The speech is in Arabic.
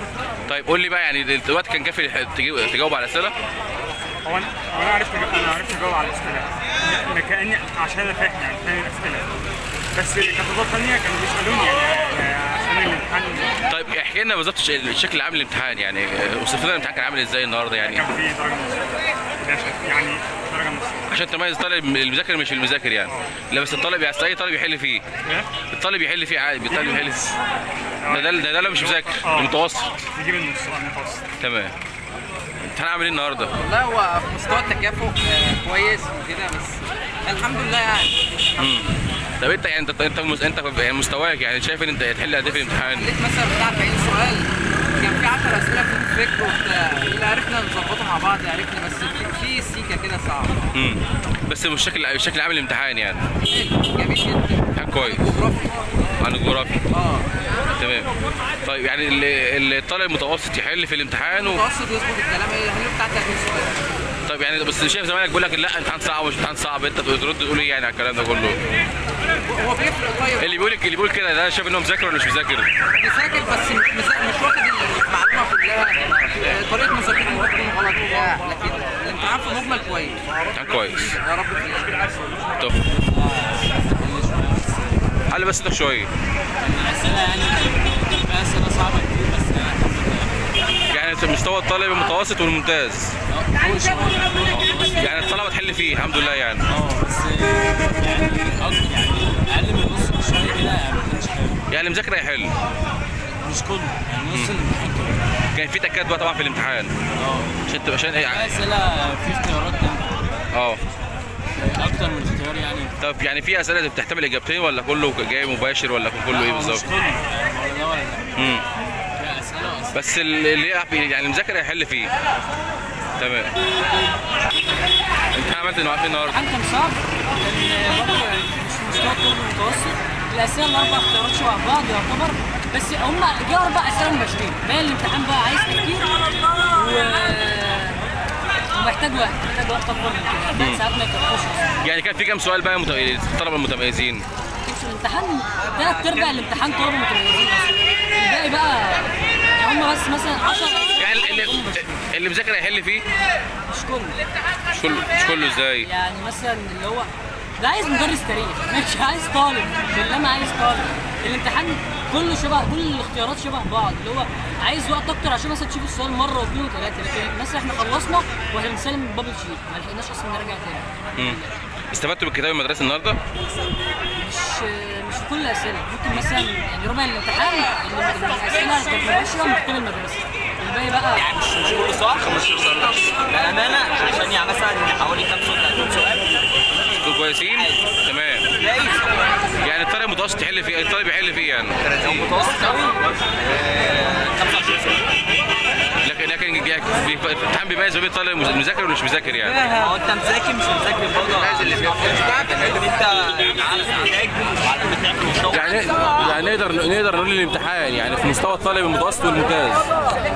طيب قول لي بقى يعني الوقت كان كافي تجاوب على الأسئلة؟ هو أنا أنا عرفت أنا عرفت اجاوب على الأسئلة. ما كاني عشان أنا فاهم يعني فاهم الأسئلة. بس كتابات ثانية كانوا بيسألوني يعني عشان الامتحان طيب احكي لنا بالظبط الش- الشكل العام للامتحان يعني وصف لنا الامتحان كان عامل إزاي النهارده يعني؟ كان فيه درجة يعني عشان تميز الطالب من المذاكر مش المذاكر يعني لا بس الطالب يعني أي طالب يحل فيه؟ الطالب يحل فيه عادي الطالب يحل ده ده ده, ده لو مش مذاكر آه. المتوسط يجيب النص آه المتوسط تمام الامتحان عامل إيه النهارده؟ والله هو في مستوى التكافؤ آه، كويس وكده بس الحمد لله يعني طب انت يعني انت انت انت يعني مستواك يعني شايف ان انت هتحل قد إيه في الامتحان؟ حليت مثلا بتاع 40 سؤال كان في 10 أسئلة في الفكر وبتاع اللي عرفنا نظبطه مع بعض عرفنا بس في بس مش الشكل الشكل عامل الامتحان يعني. جميل جدا كويس. عن الجغرافيا. آه تمام. طيب يعني ال- الطالب المتوسط يحل في الامتحان و... متوسط يظبط الكلام الحلو بتاع 30 سؤال طيب يعني بس شايف زمايلك بيقول لك لا امتحان صعب مش امتحان صعب. انت ترد تقول إيه يعني على الكلام ده كله؟ هو بيفرق طيب. اللي بيقول اللي بيقول كده ده شايف ان هو مذاكر ولا مش مذاكر؟ بيذاكر بس مش واخد المعلومة كلها. طريقة مذاكرته غلط لكن الامتحان في مجمل كويس. كويس. يا رب طب. علي بس إيدك شوية. يعني كتير بس يعني مستوى الطالب المتوسط والممتاز. يعني الطلبة تحل فيه الحمد لله يعني. آه بس يعني يعني أقل من نص شوية كده حلو. يعني مذاكر هيحل مش كله يعني نص الامتحان كله كان في تكات بقى طبعا في الامتحان. آه. عشان تبقى عشان إيه أسئلة في اختيارات آه. أكتر من اختيار يعني. طب يعني في أسئلة بتحتمل إجابتين ولا كله جاي مباشر ولا كله إيه لا، هو مش بالظبط؟ كله. يعني ولا ده ولا ده. امم بس اللي يعني المذاكر هيحل فيه. تمام. انت عملت انه عارفين النهارده؟ الامتحان كان صعب. برضه يعني مش مستوى الأسئلة الأربع اختيارات شبه بعض يعتبر بس هم جه أربع أسئلة مباشرين. باقي الامتحان بقى عايز تفكير؟ و ومحتاج وقت محتاج وقت أكبر من كده. ساعات ما يكفوش. يعني كان في كام سؤال بقى الطلبة المتميزين. بص الامتحان ثلاث أرباع الامتحان طلبة متميزين أصلا. الباقي بقى هم بس مثلا 10 يعني اللي, اللي مذاكر هيحل فيه؟ مش كله. مش كله. مش كله إزاي؟ يعني مثلا اللي هو ده عايز مدرس تاريخ. مش عايز طالب. بالله ما عايز طالب. الامتحان كله شبه كل الاختيارات شبه بعض. اللي هو عايز وقت أكتر عشان مثلا تشوف السؤال مرة واثنين وثلاثه لكن مثلا إحنا خلصنا وإحنا بنسلم بابل شيت. ما لحقناش أصلا نراجع تاني. استفدتوا بالكتاب المدرسي النهارده؟ مش مش في كل الأسئلة. ممكن مثلا يعني ربع الامتحان اللي الاسئله كانت مباشره من كتاب المدرسة. الباقي بقى يعني مش مش كله صح 15 سؤال بأمانة عشان يعني مثلا حوالي 35 سؤال؟ كويسين؟ تمام. يعني الطالب المتوسط يحل فيه الطالب يحل فيه يعني. لو متوسط قوي. 25 سؤال لكن لكن الامتحان بيميز ما بين الطالب المذاكر واللي مش مذاكر يعني؟ ما هو انت مذاكر مش مذاكر برضه. اللي انت يعني يعني يعني نقدر نقدر نقول الامتحان يعني في مستوى الطالب المتوسط والممتاز.